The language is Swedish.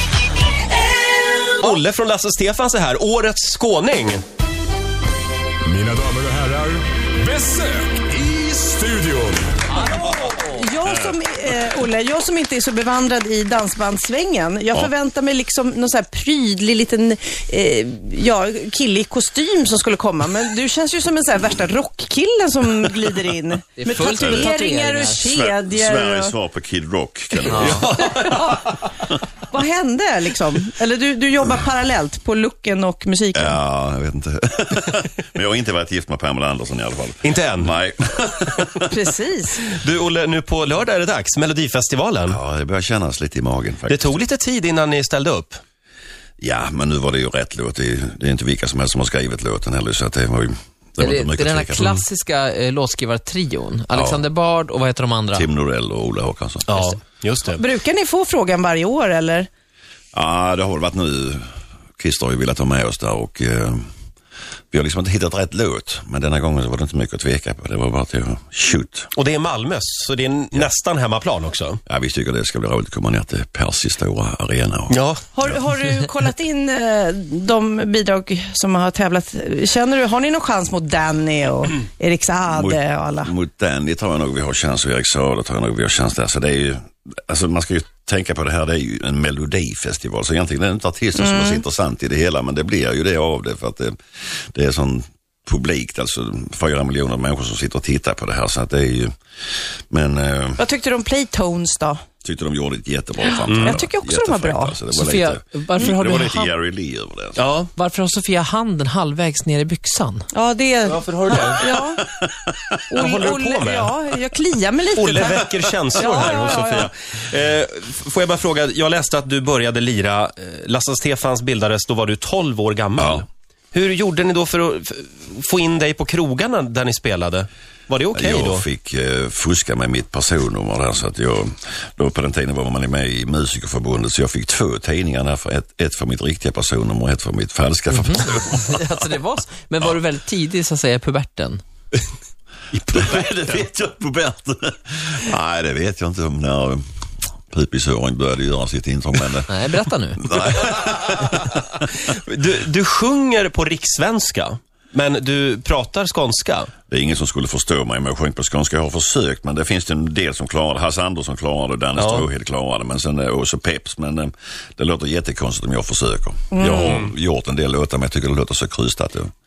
Kalle från Lasse Stefans är här, årets skåning. Mina damer och herrar, besök i studion. Jag som, eh, Olle, jag som inte är så bevandrad i dansbandssvängen, jag förväntar mig liksom någon så här prydlig liten eh, ja, kille i kostym som skulle komma. Men du känns ju som en så här värsta rockkillen som glider in. Med fullt med tatueringar tatueringar. och Sve- kedjor. Sveriges Och, svar på Kid Rock. Kan ja. vad hände liksom? Eller du, du jobbar parallellt på looken och musiken. ja, jag vet inte. Men jag har inte varit gift med Pamela Andersson i alla fall. Inte än. Nej. Precis. Du Olle, nu på lördag är det dags, Melodifestivalen. Ja, det börjar kännas lite i magen Det faktiskt. tog lite tid innan ni ställde upp. Ja, men nu var det ju rätt låt. Det är, det är inte vilka som helst som har skrivit låten heller, så att det var ju... Det Det, var det, inte det är mycket den här att tveka på. klassiska eh, låtskrivartrion. Alexander Bard och vad heter de andra? Tim Norell och Ola Håkansson. Ja. Ja, just det. Brukar ni få frågan varje år eller? det har väl varit nu. Christer har ju velat ha med oss där och eh, vi har liksom inte hittat rätt låt. Men denna gången så var det inte mycket att tveka på. Det var bara till att shoot. Och det är Malmö, så det är n- nästan hemmaplan också. Ja, vi tycker det ska bli roligt att komma ner till Persis stora arena. Och... Ja. Har, har du kollat in eh, de bidrag som har tävlat? Känner du, har ni någon chans mot Danny och Erik Saade och alla? mot Danny tror jag nog vi har chans och Erik Saade tror jag nog vi har chans där. Så det är ju, alltså man ska ju tänka på det här, det är ju en melodifestival. Så egentligen är det inte artisten som Mm. är så intressant i det hela, men det blir ju det av det för att det, det är sån publikt, alltså fyra miljoner människor som sitter och tittar på det här. Så att det är ju, men eh, Vad tyckte du om Playtones då? tyckte de gjorde ett jättebra framträdande. Jag tycker också de var bra. Jättefräckt, Alltså, det var Sofia, lite, varför har det du var lite hand- Jerry Lee över det. Alltså. Ja. Varför har Sofia handen halvvägs ner i byxan? Ja, det... Varför har du det? Ja. Vad håller du på med? Ja, jag kliar mig lite. Olle väcker känslor här hos Ja, ja, Sofia. Eh, f- får jag bara fråga, jag läste att du började lira, eh, Lasse Stefans bildades, då var du 12 år gammal. Ja. Hur gjorde ni då för att f- få in dig på krogarna där ni spelade? Var det okej då? jag fick eh, fuska med mitt personnummer där så att jag, då på den tiden var man med i Musikerförbundet så jag fick två tidningar där, för ett, ett för mitt riktiga personnummer och ett för mitt falska personnummer. alltså det var, s- men var du väldigt tidig så att säga i puberten? Nej, det vet jag inte på Bert. Nej, det vet jag inte om när pipishöring började göra sitt intrång men det- Nej, berätta nu. Du, du sjunger på rikssvenska, men du pratar skånska. det är ingen som skulle förstå mig om jag sjöng på skånska. Jag har försökt men det finns det en del som klarar det. Hasse Andersson klarar det, Danne Stråhed klarar det men sen eh, också Peps. Men eh, det låter jättekonstigt om jag försöker. Jag har gjort en del låtar men jag tycker det låter så krystat. Det.